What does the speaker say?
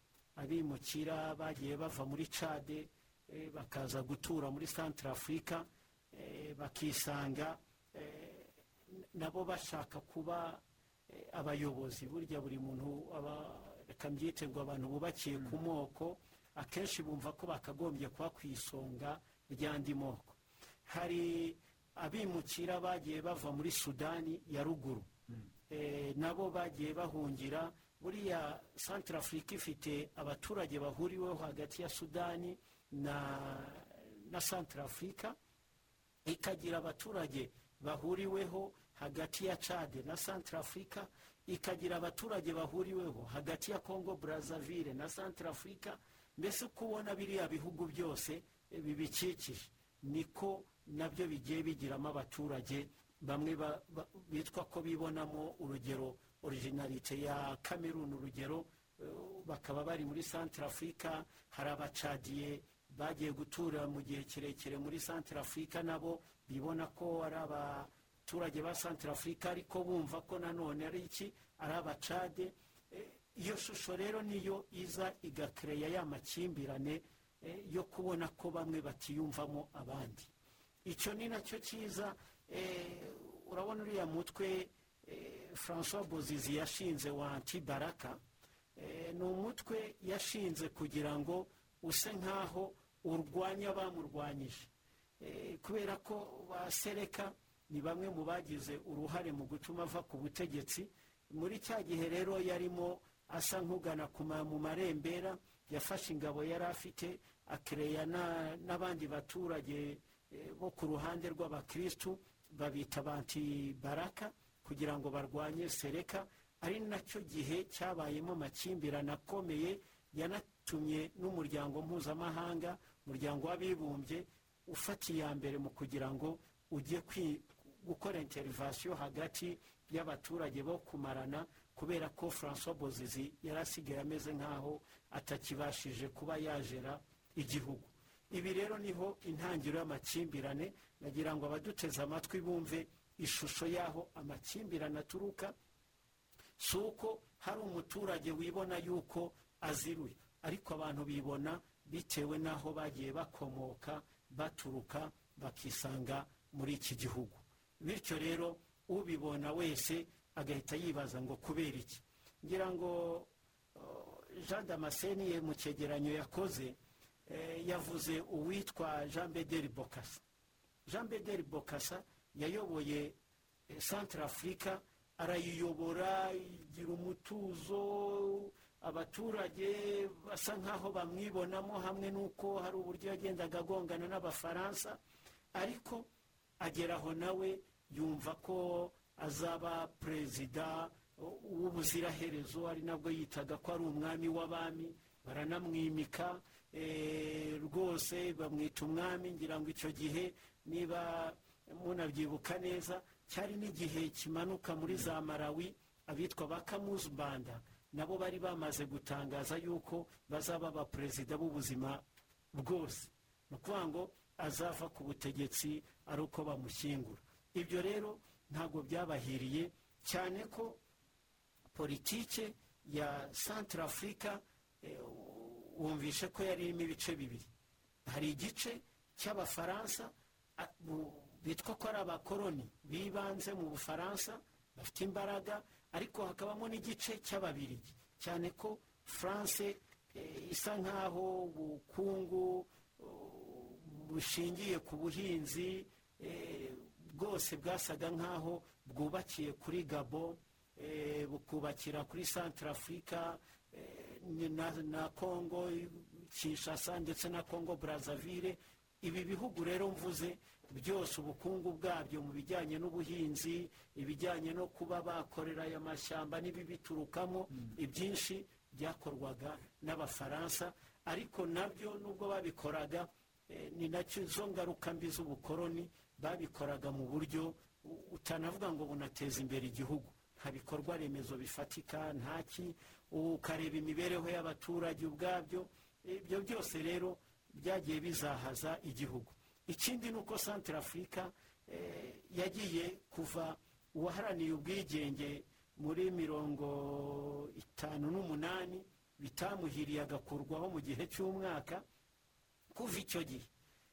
Abimukira bagiye bava muri cade bakaza gutura muri santara afurika bakisanga nabo bashaka kuba abayobozi. Burya buri muntu reka mbyite ngo abantu bubakiye ku moko akenshi bumva ko bakagombye kuba ku isonga ry'andi moko. Hari abimukira bagiye bava muri sudani ya ruguru. Eh, nabo bagiye bahungira. Buriya santara afurika ifite abaturage bahuriweho hagati ya sudani na na santara afurika ikagira abaturage bahuriweho hagati ya cade na santara afurika ikagira abaturage bahuriweho hagati ya congo brazzaville na santara afurika mbese uko ubona biriya bihugu byose eh, bibikikije. Niko na byo bigiye bigiramo abaturage bamwe ba- ba- bitwa ko bibonamo urugero originalite ya cameroon urugero eh, bakaba bari muri santara afurika hari abacadiye bagiye gutura mu gihe kirekire muri santara afurika nabo bibona ko ari abaturage ba santara afurika ariko bumva ko nanone ari iki? Ari abacade. Eh, iyo shusho rero niyo iza igakereya ya makimbirane eh, yo kubona ko bamwe batiyumvamo abandi. Icyo ni na cyo cyiza eh, urabona uriya mutwe francois bozizi yashinze wa antibaraka. Ni umutwe yashinze kugira ngo use nk'aho urwanya abamurwanyije Eh, kubera ko basereka ni bamwe mu bagize uruhare mu gutuma ava ku butegetsi. Muri cya gihe rero yarimo asa nk'ugana mu marembera yafashe ingabo yari afite akereya na- n'abandi baturage eh, bo ku ruhande rw'abakirisitu babita bantibaraka kugira ngo barwanye sereka. Ari na cyo gihe cyabayemo amakimbirane akomeye yanatumye n'umuryango mpuzamahanga umuryango w'abibumbye ufata iya mbere mu kugira ngo ujye gukora interivasiyo hagati y'abaturage bo kumarana kubera ko francois bozizi yari asigaye ameze nk'aho atakibashije kuba yajera igihugu. Ibi rero ni ho intangiriro y'amakimbirane nagira ngo abaduteze amatwi bumve ishusho y'aho amakimbirane aturuka si uko hari umuturage wibona yuko aziruye. Ariko abantu bibona bitewe n'aho bagiye bakomoka baturuka bakisanga muri iki gihugu. Bityo rero ubibona wese agahita yibaza ngo kubera iki? Ngira ngo uh, jean damascene ye mu cyegeranyo yakoze eh, yavuze uwitwa jean bederi bokasa jean bederi bokasa yayoboye eh, centre afurika arayiyobora igira umutuzo abaturage basa nk'aho bamwibonamo hamwe n'uko hari uburyo yagendaga agongana n'abafaransa ariko agera aho nawe yumva ko azaba perezida w'ubuziraherezo ari nabwo yitaga ko ari umwami w'abami baranamwimika eh, rwose bamwita umwami ngira ngo icyo gihe niba munabyibuka neza cyari n'igihe kimanuka muri za marawi abitwa ba kamuzubanda nabo bari bamaze gutangaza yuko bazaba abaperezida b'ubuzima bwose. Ni ukuvuga ngo azava ku butegetsi ari uko bamushyingura. Ibyo rero ntabwo byabahiriye cyane ko politike ya santara afurika wumvishe ko yari irimo ibice bibiri. Hari igice cy'abafaransa bitwa ko ari abakoroni bibanze mu bufaransa bafite imbaraga ariko hakabamo n'igice cy'ababirigi cyane ko france eh, isa nk'aho ubukungu uh, bushingiye ku buhinzi eh, bwose bwasaga nk'aho bwubakiye kuri gabo eh, bukubakira kuri centre afurika na, na congo kinshasa ndetse na congo brazzaville. Ibi bihugu rero mvuze byose ubukungu bwabyo mu bijyanye n'ubuhinzi ibijyanye no kuba bakorera aya mashyamba n'ibibiturukamo ibyinshi byakorwaga n'abafaransa. Ariko na byo nubwo babikoraga eh, ni na cyo izo ngaruka mbi z'ubukoroni babikoraga mu buryo utanavuga ngo bunateza imbere igihugu. Nta bikorwa remezo bifatika ntaki ukareba imibereho y'abaturage ubwabyo ibyo byose rero byagiye bizahaza igihugu. Ikindi ni uko santara afurika eh, yagiye kuva uwaharaniye ubwigenge muri mirongo itanu n'umunani bitamuhiriye agakurwaho mu gihe cy'umwaka. Kuva icyo gihe